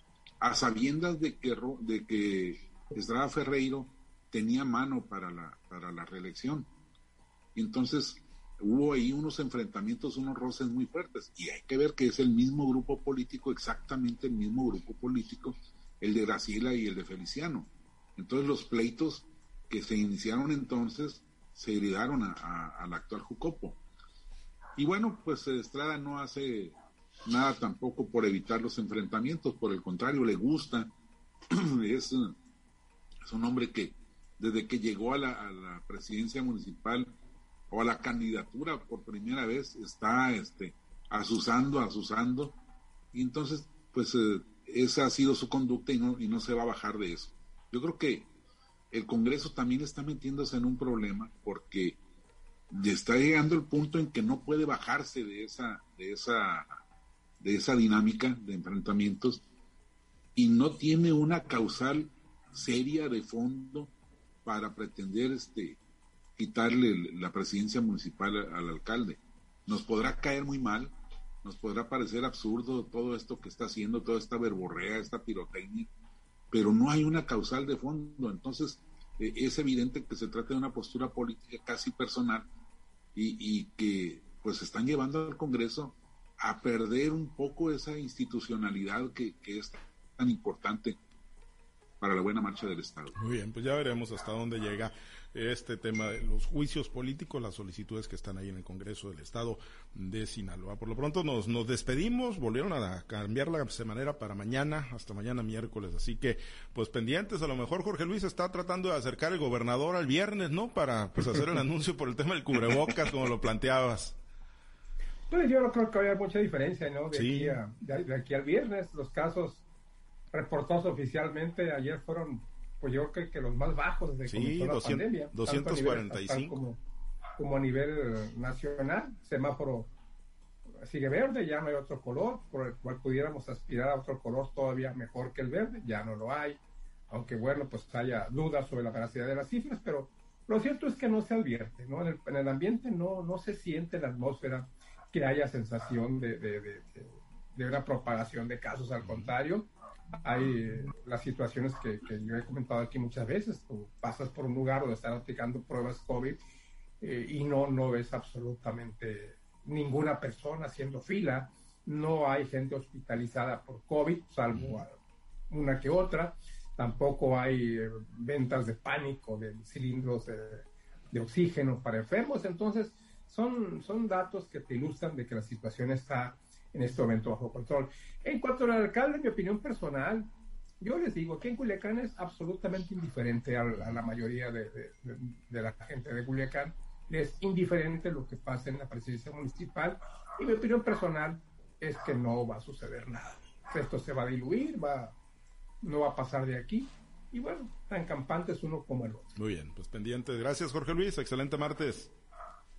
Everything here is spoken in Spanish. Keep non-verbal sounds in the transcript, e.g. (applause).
a sabiendas de que, de que Estrada Ferreiro tenía mano para la, para la reelección. Entonces hubo ahí unos enfrentamientos, unos roces muy fuertes. Y hay que ver que es el mismo grupo político, exactamente el mismo grupo político, el de Graciela y el de Feliciano. Entonces los pleitos que se iniciaron entonces se heredaron al actual Jucopo. Y bueno, pues Estrada no hace nada tampoco por evitar los enfrentamientos, por el contrario, le gusta. (clears throat) es, un hombre que desde que llegó a la, presidencia municipal o a la candidatura por primera vez está este, asusando, asusando. Y entonces, pues eh, esa ha sido su conducta y no, y no se va a bajar de eso. Yo creo que el Congreso también está metiéndose en un problema porque está llegando el punto en que no puede bajarse de esa, de esa de esa dinámica de enfrentamientos y no tiene una causal seria de fondo para pretender este quitarle la presidencia municipal al alcalde. Nos podrá caer muy mal, nos podrá parecer absurdo todo esto que está haciendo, toda esta verborrea, esta pirotecnia, pero no hay una causal de fondo. Entonces, e, es evidente que se trata de una postura política casi personal y, y que pues están llevando al Congreso a perder un poco esa institucionalidad que, que es tan importante para la buena marcha del Estado. Muy bien, pues ya veremos hasta dónde llega este tema de los juicios políticos, las solicitudes que están ahí en el Congreso del Estado de Sinaloa. Por lo pronto nos, nos despedimos, volvieron a cambiar la semanera para mañana, hasta mañana miércoles, así que pues pendientes, a lo mejor Jorge Luis está tratando de acercar el gobernador al viernes, ¿no? Para pues hacer el anuncio por el tema del cubrebocas, como lo planteabas. Pues yo no creo que haya mucha diferencia, ¿no? De, aquí, de, aquí al viernes, los casos reportados oficialmente ayer fueron, pues yo creo que los más bajos desde sí, la 200, pandemia. 245. Como, como a nivel nacional, semáforo sigue verde, ya no hay otro color por el cual pudiéramos aspirar a otro color todavía mejor que el verde, ya no lo hay, aunque bueno, pues haya dudas sobre la veracidad de las cifras, pero lo cierto es que no se advierte, ¿no? En el, en el ambiente no, no se siente la atmósfera que haya sensación de, de, de, una propagación de casos. Al contrario, hay eh, las situaciones que, yo he comentado aquí muchas veces. Tú pasas por un lugar donde están aplicando pruebas COVID eh, y no, no ves absolutamente ninguna persona haciendo fila. No hay gente hospitalizada por COVID, salvo una que otra. Tampoco hay eh, ventas de pánico de cilindros de, de oxígeno para enfermos. Entonces, son, son datos que te ilustran de que la situación está en este momento bajo control. En cuanto al alcalde, mi opinión personal, yo les digo que en Culiacán es absolutamente indiferente a, la mayoría de, la gente de Culiacán. Es indiferente lo que pasa en la presidencia municipal y mi opinión personal es que no va a suceder nada. Esto se va a diluir, va, no va a pasar de aquí. Y bueno, tan campantes uno como el otro. Muy bien, pues pendiente. Gracias, Jorge Luis. Excelente martes.